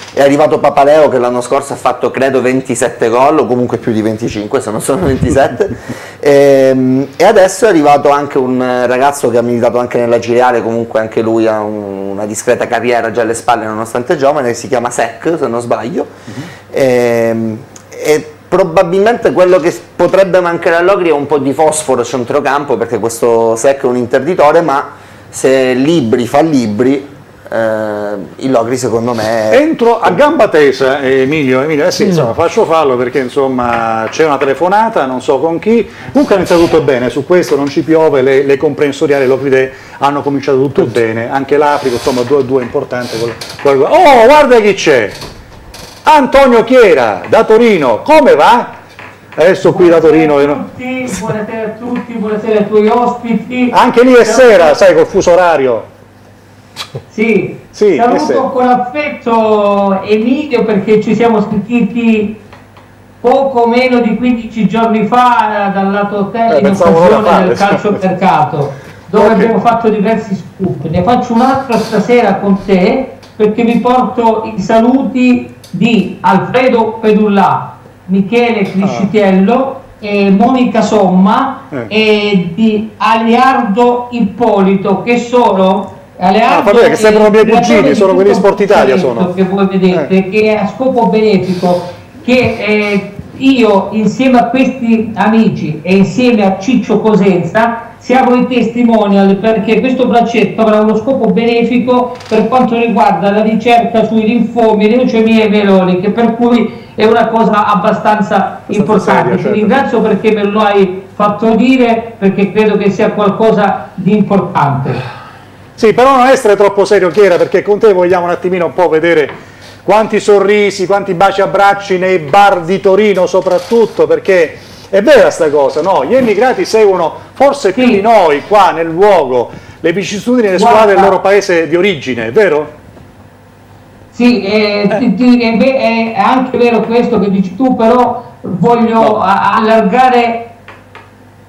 È arrivato Papaleo che l'anno scorso ha fatto credo 27 gol o comunque più di 25 se non sono 27 e, ehm, e, adesso è arrivato anche un ragazzo che ha militato anche nella Gireale comunque anche lui ha un, una discreta carriera già alle spalle nonostante giovane si chiama Sec se non sbaglio. E, e, probabilmente quello che potrebbe mancare all'Ogri è un po' di fosforo centrocampo perché questo Sec è un interditore ma se Libri fa Libri eh, il Logri secondo me entro a gamba tesa Emilio, Emilio eh sì, insomma, faccio fallo perché insomma c'è una telefonata non so con chi. Comunque ha iniziato tutto bene su questo non ci piove le, le comprensoriali Locride hanno cominciato tutto bene anche l'Africa insomma 2-2 è importante oh guarda chi c'è Antonio Chiera da Torino come va? Adesso qui da Torino. A tutti, buonasera a tutti, buonasera ai tuoi ospiti. Anche lì è sera, sai, col fuso orario. Sì, sì saluto con affetto Emilio perché ci siamo sentiti poco meno di 15 giorni fa eh, dal lato hotel eh, in occasione del calcio mercato dove okay. abbiamo fatto diversi scoop. Ne faccio un altro stasera con te perché vi porto i saluti di Alfredo Pedullà, Michele Criscitiello, ah. Monica Somma eh. e di Aliardo Ippolito che sono ah, vabbè, che sembrano miei cugini, sono quelli Sport Italia sono. Che voi vedete, eh. che a scopo benefico, che eh, io insieme a questi amici e insieme a Ciccio Cosenza siamo i testimonial perché questo braccetto avrà uno scopo benefico per quanto riguarda la ricerca sui linfomi, leucemie e veloniche, per cui è una cosa abbastanza, importante. Seria, certo. Ti ringrazio perché me lo hai fatto dire, perché credo che sia qualcosa di importante. Sì, però non essere troppo serio Chiera, perché con te vogliamo un attimino un po' vedere quanti sorrisi, quanti baci abbracci nei bar di Torino soprattutto, perché è vera sta cosa, no? Gli emigrati seguono forse più di noi qua nel luogo le vicissitudini delle squadre del loro paese di origine, è vero? Sì, eh, è, è, anche vero questo che dici tu, però voglio no. allargare